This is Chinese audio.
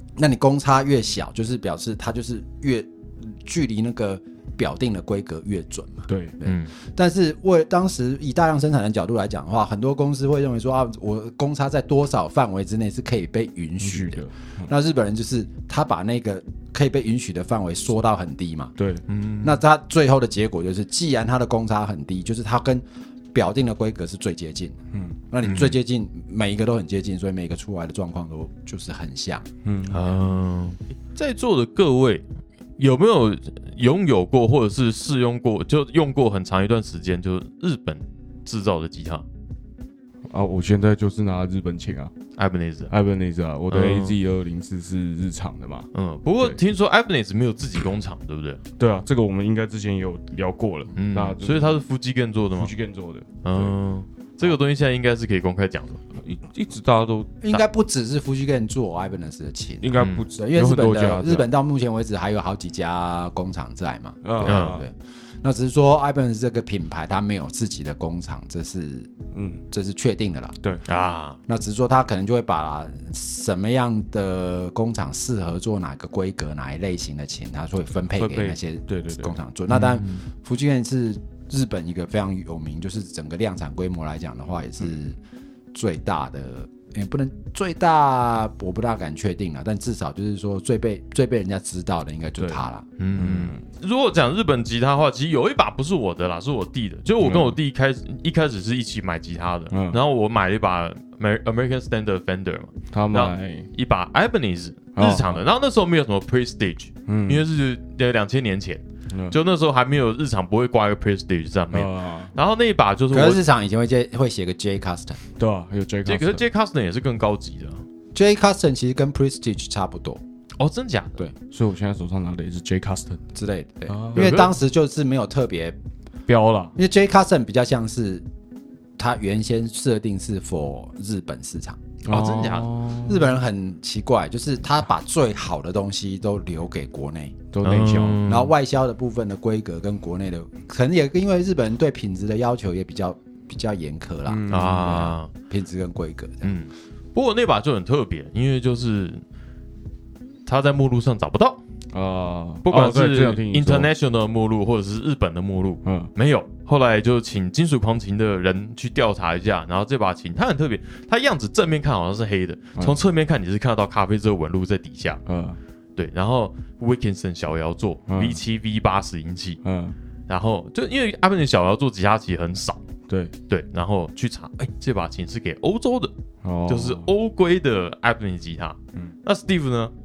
那你公差越小，就是表示它就是越距离那个表定的规格越准嘛。对嗯但是为当时以大量生产的角度来讲的话，很多公司会认为说啊，我公差在多少范围之内是可以被允许虚的的。，那日本人就是他把那个可以被允许的范围缩到很低嘛。对嗯，那他最后的结果就是，既然他的公差很低，就是他跟表定的规格是最接近。嗯嗯，那你最接近，每一个都很接近，所以每个出来的状况都就是很像。嗯，啊，在座的各位有没有拥有过或者是试用过，就用过很长一段时间，就是日本制造的吉他啊，我现在就是拿日本琴啊 a b a n e z e a b a n e z 啊，我的嗯 AZ 二零四是日常的嘛，嗯，不过对听说 a b a n e z e 没有自己工厂，对不对？对啊，这个我们应该之前也有聊过了，嗯，那所以它是夫妻更做的吗去？更做的，嗯，这个东西现在应该是可以公开讲的。一一直大家都应该不只是夫妻跟做 i b a n e s 的琴，应该不嗯止，对，因为有日很本多家的这样日本到目前为止还有好几家工厂在嘛。嗯啊，对，那只是说 i b a n e s 这个品牌它没有自己的工厂，这是嗯，这是确定的啦。对，啊，那只是说他可能就会把什么样的工厂适合做哪个规格、哪一类型的琴，他会分配分给配那些对对对工厂做。那当然，福建院是日本一个非常有名，就是整个量产规模来讲的话，也是最大的。嗯也不能最大，我不大敢确定了，但至少就是说最被最被人家知道的，应该就是他了。嗯，如果讲日本吉他的话，其实有一把不是我的啦，是我弟的。就我跟我弟一开始、一开始是一起买吉他的，嗯然后我买了一把 Amer- American Standard Fender 嘛，他买，一把 Ibanez 哦日常的。然后那时候没有什么 Prestige，、嗯因为是呃两千年前，嗯就那时候还没有日常不会挂一个 Prestige 上面。啊，然后那一把就是可我是，市场以前会接会写个 J Custom。对啊，还有 J，这可是 J Custom 也是更高级的啊 J Custom 其实跟 Prestige 差不多哦，真假的？对，所以我现在手上拿的也是 J Custom 之类的，对，啊因为当时就是没有特别标了，因为 J Custom 比较像是它原先设定是 for 日本市场，哦真假的的，日本人很奇怪，就是他把最好的东西都留给国内，都内销，嗯然后外销的部分的规格跟国内的，可能也因为日本人对品质的要求也比较比较严苛啦，嗯啊。品质跟规格这样。嗯，不过那把就很特别，因为就是他在目录上找不到，啊，不管哦对是这有听你说 international 的目录或者是日本的目录，嗯没有。后来就请金属狂琴的人去调查一下，然后这把琴它很特别，它样子正面看好像是黑的，从侧面看你是看得到咖啡色纹路在底下。嗯对，然后 Wilkinson 小摇座嗯 V 七 V 八十音器，嗯，然后就因为阿本的小摇座吉他其实很少，对，对，然后去查，哎，这把琴是给欧洲的，哦，就是欧规的 a b l e 吉他。嗯那 Steve 呢？